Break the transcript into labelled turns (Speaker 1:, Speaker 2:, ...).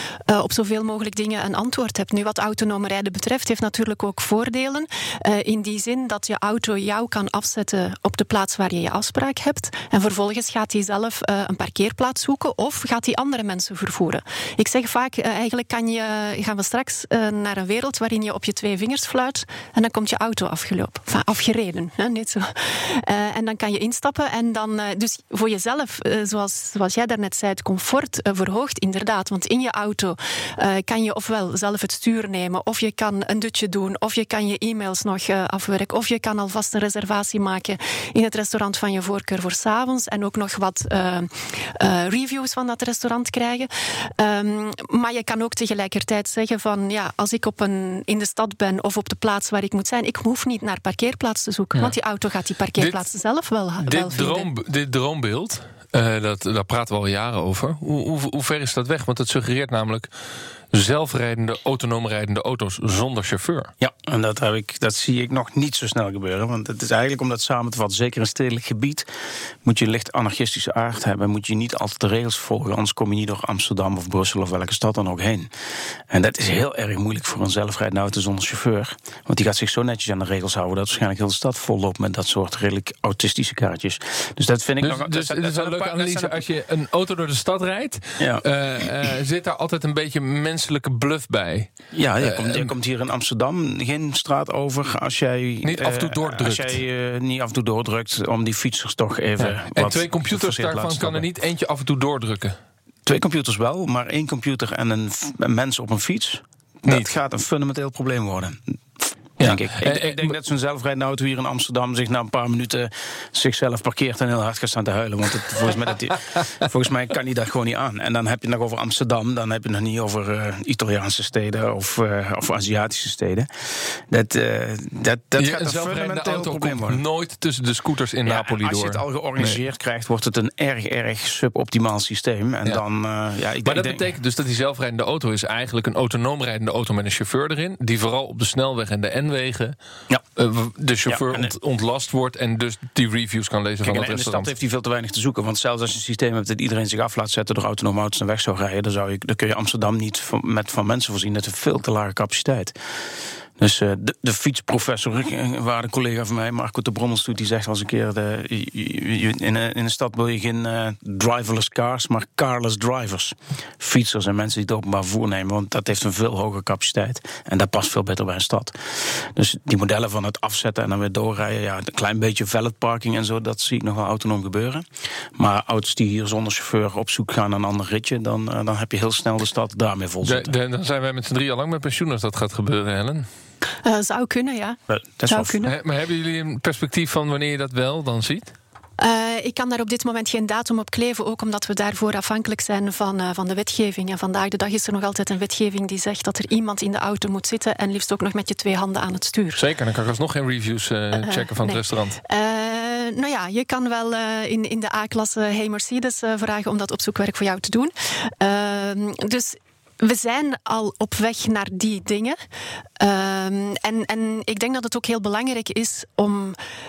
Speaker 1: uh, op zoveel mogelijk dingen een antwoord hebt. Nu, wat autonome rijden betreft, heeft natuurlijk ook voordelen. Uh, in die zin dat je auto jou kan afzetten op de plaats waar je je afspraak hebt. En vervolgens gaat hij zelf uh, een parkeerplaats zoeken of gaat hij andere mensen vervoeren. Ik zeg vaak, eigenlijk kan je, gaan we straks naar een wereld waarin je op je twee vingers fluit en dan komt je auto afgelopen, afgereden. Zo. Uh, en dan kan je instappen en dan, uh, dus voor jezelf, uh, zoals, zoals jij daarnet zei, het comfort verhoogt inderdaad. Want in je auto kan je ofwel zelf het stuur nemen, of je kan een dutje doen, of je kan je e-mails nog afwerken, of je kan alvast een reservatie maken in het restaurant van je voorkeur voor s'avonds en ook nog wat reviews van dat restaurant krijgen. Um, maar je kan ook tegelijkertijd zeggen van ja, als ik op een, in de stad ben of op de plaats waar ik moet zijn, ik hoef niet naar parkeerplaats te zoeken. Ja. Want die auto gaat die parkeerplaats dit, zelf wel,
Speaker 2: dit
Speaker 1: wel
Speaker 2: droom, dit droombeeld, uh, dat, daar praten we al jaren over. Hoe, hoe, hoe, ver is dat weg? Want het suggereert namelijk zelfrijdende, autonoom rijdende auto's zonder chauffeur.
Speaker 3: Ja, en dat, heb ik, dat zie ik nog niet zo snel gebeuren. Want het is eigenlijk om dat samen te vatten, zeker in stedelijk gebied, moet je licht anarchistische aard hebben. Moet je niet altijd de regels volgen, anders kom je niet door Amsterdam of Brussel of welke stad dan ook heen. En dat is heel erg moeilijk voor een zelfrijdende auto zonder chauffeur. Want die gaat zich zo netjes aan de regels houden dat waarschijnlijk heel de stad vol loopt met dat soort redelijk autistische kaartjes. Dus dat vind ik
Speaker 2: dus,
Speaker 3: nog.
Speaker 2: Dus
Speaker 3: dat,
Speaker 2: is een leuke analyse. Als je een auto door de stad rijdt, ja. uh, uh, zit daar altijd een beetje menselijke bluff bij.
Speaker 3: Ja, je, uh, komt, je komt, hier in Amsterdam geen straat over als jij
Speaker 2: niet af en toe doordrukt.
Speaker 3: Als jij niet af en toe doordrukt om die fietsers toch even. Ja.
Speaker 2: En twee computers daarvan kan er niet eentje af en toe doordrukken.
Speaker 3: Twee computers wel, maar één computer en een, een mens op een fiets. Dat niet. gaat een fundamenteel probleem worden. Ja. Denk ik. Ik, ik, denk dat zo'n zelfrijdende auto hier in Amsterdam zich na een paar minuten zichzelf parkeert en heel hard gaat staan te huilen. Want het, volgens, mij dat die, volgens mij kan hij dat gewoon niet aan. En dan heb je het nog over Amsterdam, dan heb je het nog niet over uh, Italiaanse steden of, uh, of Aziatische steden. Dat, uh, dat, dat
Speaker 2: je,
Speaker 3: gaat een
Speaker 2: zelfrijdende auto probleem worden. nooit tussen de scooters in
Speaker 3: ja,
Speaker 2: Napoli
Speaker 3: als
Speaker 2: door.
Speaker 3: Als je het al georganiseerd nee. krijgt, wordt het een erg, erg suboptimaal systeem. En
Speaker 2: ja.
Speaker 3: dan, ja, ik
Speaker 2: maar
Speaker 3: denk,
Speaker 2: dat
Speaker 3: denk,
Speaker 2: betekent dus dat die zelfrijdende auto is eigenlijk een autonoom rijdende auto met een chauffeur erin, die vooral op de snelweg en de N-wegen
Speaker 3: ja.
Speaker 2: uh, de chauffeur ja, ont, ontlast wordt en dus die reviews kan lezen
Speaker 3: Kijk,
Speaker 2: van het
Speaker 3: in de
Speaker 2: restaurant.
Speaker 3: stad heeft hij veel te weinig te zoeken. Want zelfs als je een systeem hebt dat iedereen zich af laat zetten door autonome auto's naar weg zou rijden, dan, zou je, dan kun je Amsterdam niet van, met van mensen voorzien. Dat heeft veel te lage capaciteit. Dus uh, de, de fietsprofessor, een waarde collega van mij, Marco de Brommelstoet, die zegt al eens een keer: de, in, een, in een stad wil je geen uh, driverless cars, maar carless drivers. Fietsers en mensen die het openbaar vervoer nemen, want dat heeft een veel hogere capaciteit. En dat past veel beter bij een stad. Dus die modellen van het afzetten en dan weer doorrijden, ja, een klein beetje valet parking en zo, dat zie ik nog wel autonoom gebeuren. Maar auto's die hier zonder chauffeur op zoek gaan naar een ander ritje, dan, uh, dan heb je heel snel de stad daarmee vol zitten.
Speaker 2: De, de, dan zijn wij met z'n drie al lang met pensioen als dat gaat gebeuren, Helen.
Speaker 1: Uh, zou kunnen, ja.
Speaker 3: Dat
Speaker 1: zou kunnen.
Speaker 2: He, maar hebben jullie een perspectief van wanneer je dat wel dan ziet?
Speaker 1: Uh, ik kan daar op dit moment geen datum op kleven, ook omdat we daarvoor afhankelijk zijn van, uh, van de wetgeving. En vandaag de dag is er nog altijd een wetgeving die zegt dat er iemand in de auto moet zitten en liefst ook nog met je twee handen aan het stuur.
Speaker 2: Zeker, dan kan ik alsnog geen reviews uh, checken van
Speaker 1: nee.
Speaker 2: het restaurant.
Speaker 1: nou ja, je kan wel in, in de A-klasse Hey Mercedes vragen om dat opzoekwerk voor jou te doen. Ehm, dus we zijn al op weg naar die dingen. Um, en, en ik denk dat het ook heel belangrijk is om.